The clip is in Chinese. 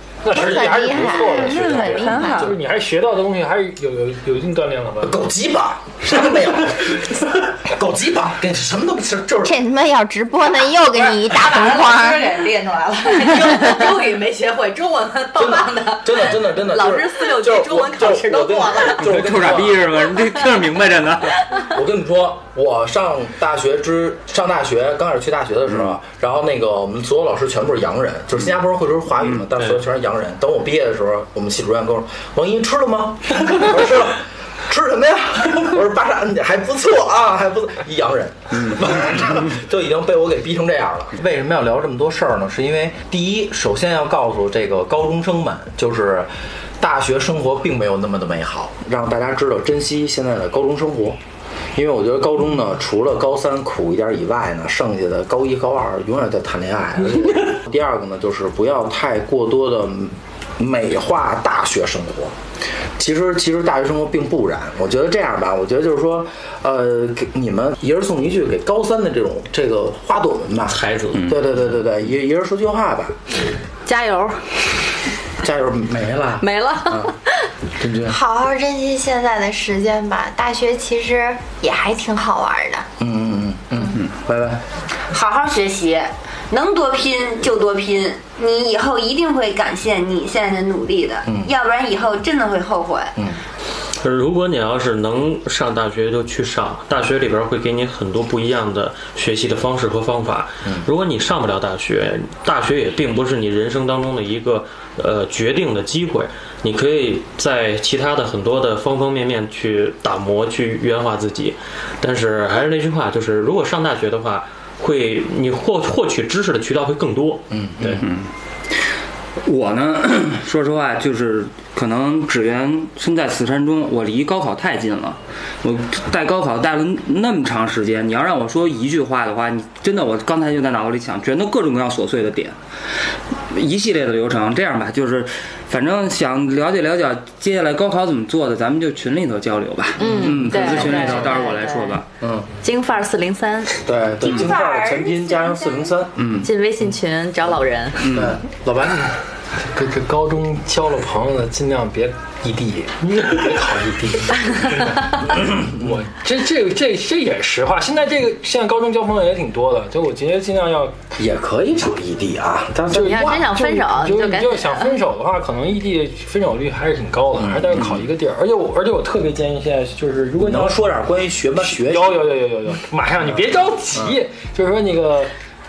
那还是很厉害还是不错的，学嗯很厉害的，就是你还是学到的东西还是有有有一定锻炼了吧？狗鸡巴，啥都没有，狗鸡巴，跟什么都不是，就是这他妈要直播呢，又给你一大红花老 师。给练出来了，英英语没学会，中文棒棒的。真的真的真的，老就是师四六级就是中文考试都过了 就是我跟啊臭傻逼是吧？你这听着明白着呢。 我跟你说，我上大学之上大学刚开始去大学的时候，啊然后那个我们所有老师全部是洋人，就是新加坡人会说华语嘛，但所有全是洋人。等我毕业的时候，我们系主任跟我说：“王一吃了吗？”我说：“吃了。”吃什么呀？ 我说巴沙还不错啊，还不错，一洋人， 就已经被我给逼成这样了。为什么要聊这么多事儿呢？是因为第一，首先要告诉这个高中生们，就是大学生活并没有那么的美好，让大家知道珍惜现在的高中生活。因为我觉得高中呢，除了高三苦一点以外呢，剩下的高一、高二永远在谈恋 爱。第二个呢，就是不要太过多的美化大学生活。其实，其实大学生活并不然。我觉得这样吧，我觉得就是说，呃，给你们一人送一句给高三的这种这个花朵们吧，孩子，对对对对对，一一人说句话吧，加油，加油，嗯没了，没了。君君，好好珍惜现在的时间吧，大学其实也还挺好玩的。嗯嗯嗯嗯，拜拜。好好学习，能多拼就多拼，你以后一定会感谢你现在的努力的，要不然以后真的会后悔。如果你要是能上大学就去上，大学里边会给你很多不一样的学习的方式和方法。如果你上不了大学，大学也并不是你人生当中的一个呃决定的机会，你可以在其他的很多的方方面面去打磨、去圆滑自己。但是还是那句话，就是如果上大学的话，会你获获取知识的渠道会更多。嗯，对。 我呢， 说实话，就是可能只缘身在此山中，我离高考太近了。我带高考带了那么长时间，你要让我说一句话的话，你真的，我刚才就在脑子里想，全都各种各样琐碎的点，一系列的流程。这样吧，就是反正想了解了解接下来高考怎么做的，咱们就群里头交流吧。嗯，粉丝群里头，对到时候我来说吧。京范儿四零三，对对，京范儿嗯全拼加上四零三，进微信群找老人。对，老白， 这这高中交了朋友呢，尽量别异地，别考异 地。我这这这这也实话，现在这个现在高中交朋友也挺多的，就我觉得尽量要，也可以找异地啊，但是你要真想分手，就是你就你赶就紧是想分手的话，可能异地分手率还是挺高的，还是得考一个地儿。而且我而且我特别建议现在就是，如果你要能说点关于学吧学习有有有有有有， 嗯马上你别着急，就是说那个。